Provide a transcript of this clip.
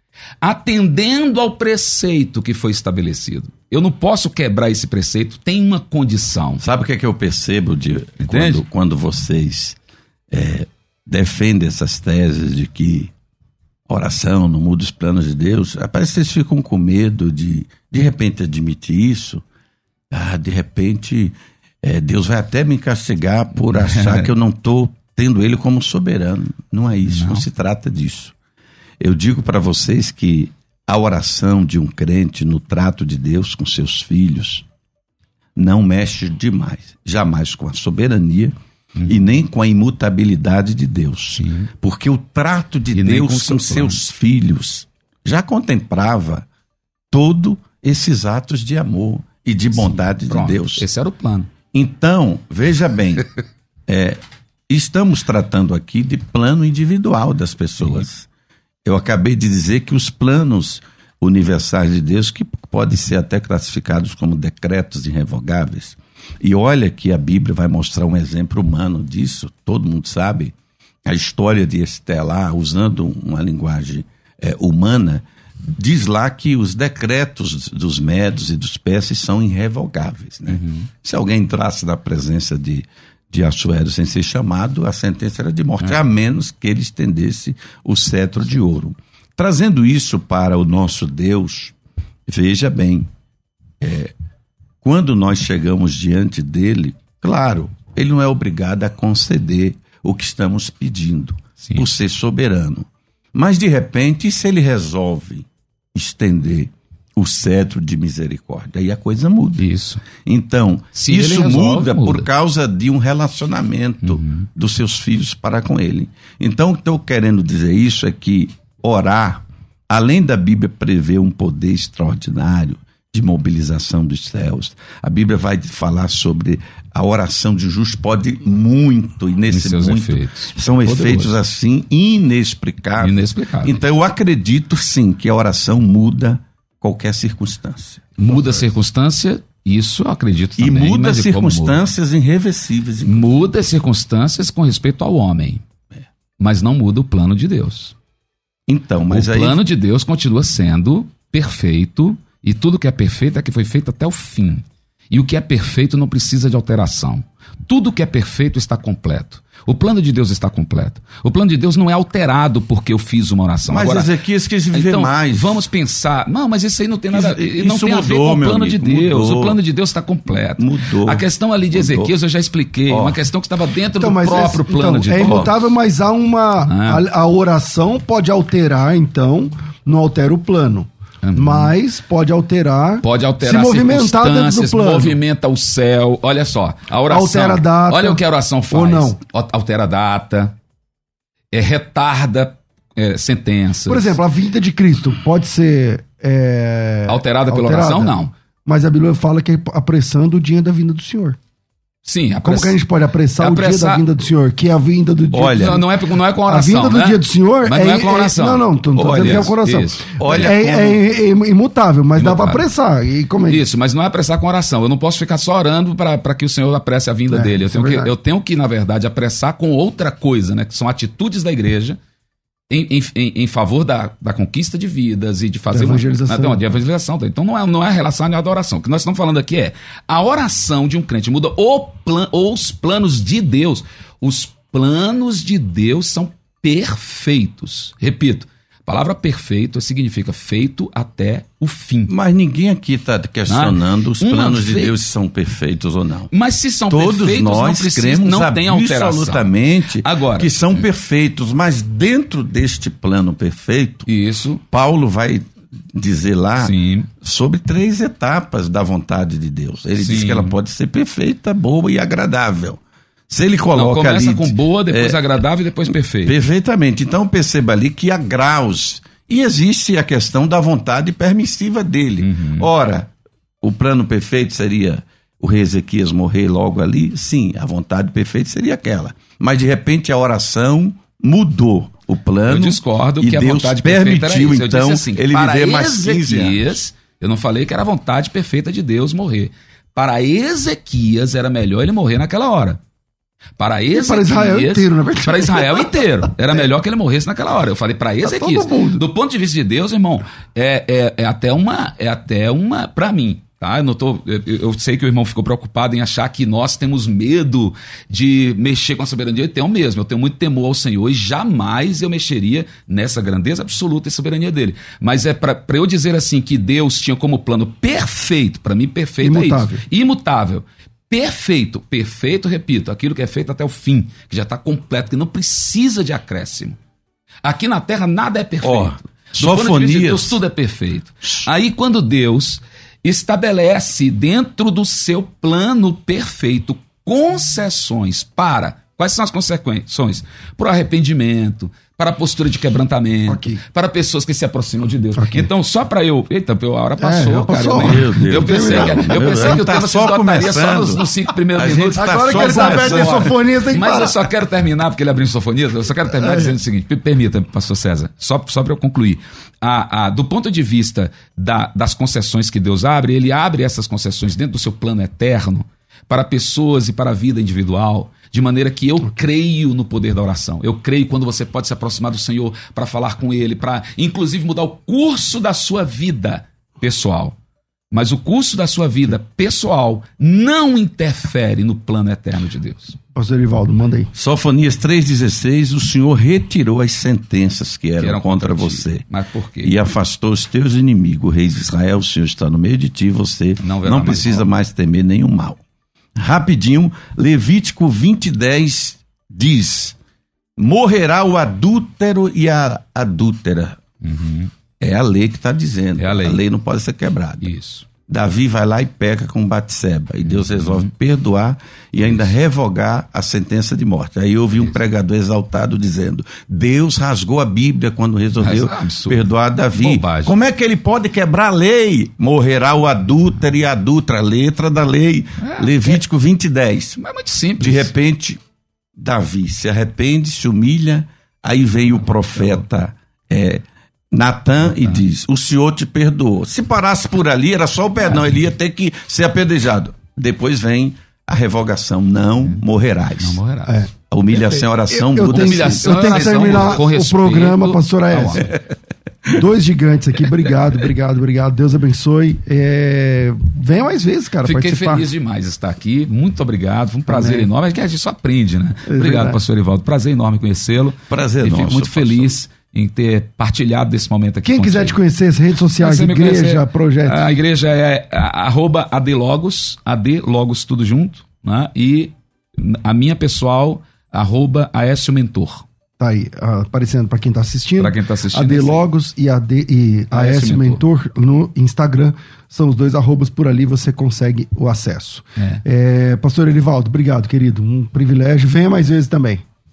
atendendo ao preceito que foi estabelecido, Eu não posso quebrar esse preceito, tem uma condição. Sabe o que é que eu percebo de quando, quando vocês é, defendem essas teses de que oração não muda os planos de Deus? Parece que vocês ficam com medo de, de repente, admitir isso. Ah, de repente, é, Deus vai até me castigar por achar que eu não estou tendo Ele como soberano. Não é isso, não, não se trata disso. Eu digo para vocês que a oração de um crente no trato de Deus com seus filhos não mexe demais, jamais com a soberania uhum. e nem com a imutabilidade de Deus. Sim. Porque o trato de e Deus com, com seus filhos já contemplava todos esses atos de amor e de bondade Sim, de Deus. Esse era o plano. Então, veja bem, é, estamos tratando aqui de plano individual das pessoas. Sim. Eu acabei de dizer que os planos universais de Deus, que podem ser até classificados como decretos irrevogáveis, e olha que a Bíblia vai mostrar um exemplo humano disso, todo mundo sabe. A história de Estelar, usando uma linguagem é, humana, diz lá que os decretos dos médios e dos persas são irrevogáveis. Né? Uhum. Se alguém entrasse na presença de de Assuero sem ser chamado, a sentença era de morte, é. a menos que ele estendesse o cetro de ouro. Trazendo isso para o nosso Deus, veja bem, é, quando nós chegamos diante dele, claro, ele não é obrigado a conceder o que estamos pedindo, Sim. por ser soberano. Mas, de repente, se ele resolve estender o cetro de misericórdia. Aí a coisa muda. Isso. Então, Se isso resolve, muda, muda, por causa de um relacionamento uhum. dos seus filhos para com ele. Então, o que estou querendo dizer isso é que orar, além da Bíblia prever um poder extraordinário de mobilização dos céus, a Bíblia vai falar sobre a oração de justo pode muito e nesse muito efeitos. são Poderoso. efeitos assim inexplicáveis. Inexplicável. Então eu acredito sim que a oração muda qualquer circunstância. Muda a circunstância, isso eu acredito também. E muda circunstâncias muda. irreversíveis. Muda circunstâncias com respeito ao homem, é. mas não muda o plano de Deus. Então, mas o aí... plano de Deus continua sendo perfeito e tudo que é perfeito é que foi feito até o fim. E o que é perfeito não precisa de alteração. Tudo que é perfeito está completo. O plano de Deus está completo. O plano de Deus não é alterado porque eu fiz uma oração. Mas Agora, Ezequias quis viver então, mais. Vamos pensar. Não, mas isso aí não tem nada. Isso não tem mudou, a ver com o plano de Deus. Mudou. O plano de Deus está completo. Mudou. A questão ali de mudou. Ezequias eu já expliquei. Oh. Uma questão que estava dentro então, do próprio esse, plano então, de é Deus. É imutável, mas há uma. Ah. A, a oração pode alterar, então, não altera o plano. Uhum. Mas pode alterar. Pode alterar se movimentar dentro do plano. Movimenta o céu. Olha só, a oração. Altera a data. Olha o que a oração faz. Ou não. Altera a data. É, retarda é, sentenças. Por exemplo, a vinda de Cristo pode ser. É, alterada pela alterada, oração? Não. Mas a Bíblia fala que é apressando o dia da vinda do Senhor. Sim, apress... Como que a gente pode apressar, apressar, o dia da vinda do Senhor? Que é a vinda do dia Olha, não, não, é, não é com oração. A vinda do né? dia do Senhor mas é, não é com oração. É, não, não, tô, não tô Olha, dizendo que é com oração. Isso. Olha é, como... é, é, imutável, mas imutável. dá para apressar. E como é isso, mas não é apressar com oração. Eu não posso ficar só orando para que o Senhor apresse a vinda é, dele. Eu tenho, que, eu tenho que, na verdade, apressar com outra coisa, né? Que são atitudes da igreja em, em, em, favor da, da conquista de vidas e de fazer evangelização. Uma, não, de evangelização. Então não é, não é relação à adoração. O que nós estamos falando aqui é a oração de um crente muda plan, os planos de Deus. Os planos de Deus são perfeitos. Repito, a palavra perfeito significa feito até o fim. Mas ninguém aqui está questionando ah, os planos de Deus se são perfeitos ou não. Mas se são Todos perfeitos, nós não precisa, cremos não tem alteração. absolutamente Agora, que são perfeitos, mas dentro deste plano perfeito, isso Paulo vai dizer lá Sim. sobre três etapas da vontade de Deus. Ele Sim. diz que ela pode ser perfeita, boa e agradável. Se ele coloca Não, começa ali, com boa, depois é, agradável e depois perfeito. Perfeitamente. Então perceba ali que há graus. E existe a questão da vontade permissiva dele. Uhum. Ora, o plano perfeito seria o rei Ezequias morrer logo ali? Sim, a vontade perfeita seria aquela. Mas de repente a oração mudou o plano. Eu discordo e que Deus a vontade permitiu perfeita então assim, ele viver mais 15 anos. Eu não falei que era a vontade perfeita de Deus morrer. Para Ezequias era melhor ele morrer naquela hora. Para Ezequias, para Israel inteiro, na verdade. Para Israel inteiro. Era é. melhor que ele morresse naquela hora. Eu falei para Ezequias. Do ponto de vista de Deus, irmão, é, é, é até uma. É até uma. Para mim, Tá? Eu, não tô, eu, eu sei que o irmão ficou preocupado em achar que nós temos medo de mexer com a soberania. Eu tenho mesmo, eu tenho muito temor ao Senhor e jamais eu mexeria nessa grandeza absoluta e soberania dele. Mas é para eu dizer assim que Deus tinha como plano perfeito, para mim perfeito Imutável. é isso. Imutável. Perfeito, perfeito, repito, aquilo que é feito até o fim, que já está completo, que não precisa de acréscimo. Aqui na terra nada é perfeito. Do ponto de Sofonias. Deus, tudo é perfeito. Aí quando Deus estabelece dentro do seu plano perfeito concessões para. Quais são as consequências? Para o arrependimento, para a postura de quebrantamento, Ok. para pessoas que se aproximam de Deus. Ok. Então, só para eu. Eita, a hora passou, cara. passou. Eu, Meu Deus. eu pensei, que, eu pensei que o Deus. tema Tá se só esgotaria só nos, começando. nos cinco primeiros A gente minutos. tá Agora só que ele tá perto de começando. sofonia, tem que Mas parar. eu só quero terminar, porque ele abriu sofonia, eu só quero terminar dizendo o seguinte: me permita, pastor César, só, só para eu concluir. A, a- do ponto de vista da- das concessões que Deus abre, ele abre essas concessões dentro do seu plano eterno para pessoas e para a vida individual, de maneira que eu creio no poder da oração. Eu creio quando você pode se aproximar do Senhor para falar com Ele, para inclusive mudar o curso da sua vida pessoal. Mas o curso da sua vida pessoal não interfere no plano eterno de Deus. Pastor Erivaldo, manda aí. Sofonias 3,16, o Senhor retirou as sentenças que eram, Que eram contra, contra você. Mas por quê? E afastou os teus inimigos, o rei de Israel, o Senhor está no meio de ti, você Não não, mais precisa mal. mais temer nenhum mal. Rapidinho, Levítico 20, 10 diz: Morrerá o adúltero e a adúltera. É a lei que está dizendo. É a lei. A lei não pode ser quebrada. Isso. Davi vai lá e peca com Batseba. E Deus resolve perdoar e ainda revogar a sentença de morte. Aí eu ouvi um pregador exaltado dizendo: Deus rasgou a Bíblia quando resolveu é perdoar Davi. Bobagem. Como é que ele pode quebrar a lei? Morrerá o adúltero e a adulta, letra da lei. Levítico 20, 10. Mas é muito simples. De repente, Davi se arrepende, se humilha, aí vem o profeta é, Natan e diz: O Senhor te perdoou. Se parasse por ali, era só o perdão, ele ia ter que ser apedrejado. Depois vem a revogação: Não morrerás. Não morrerá. É. A humilhação e a oração Eu, eu humilhação eu tenho que terminar com o respeito programa, pastor ao Aécio. homem. Dois gigantes aqui, obrigado, obrigado, obrigado. Deus abençoe. É, Venha mais vezes, cara, Fiquei participar. feliz demais de estar aqui. Muito obrigado. Foi um prazer Amém. enorme. É que a gente só aprende, né? É obrigado, verdade. pastor Erivaldo. Prazer enorme conhecê-lo. Prazer E fico nosso, muito pastor. feliz em ter partilhado desse momento aqui Quem quiser te contigo. conhecer, as redes sociais, igreja, conhecer, projeto. A igreja é a- arroba adlogos, adlogos tudo junto, né? E a minha pessoal, arroba Aécio Mentor. Tá aí, aparecendo pra quem tá assistindo. Pra quem tá assistindo, AD é. Logos e AD e AS Mentor no Instagram. São os dois arrobas por ali, você consegue o acesso. É, Pastor Elivaldo, obrigado, querido. Um privilégio. Venha mais vezes também.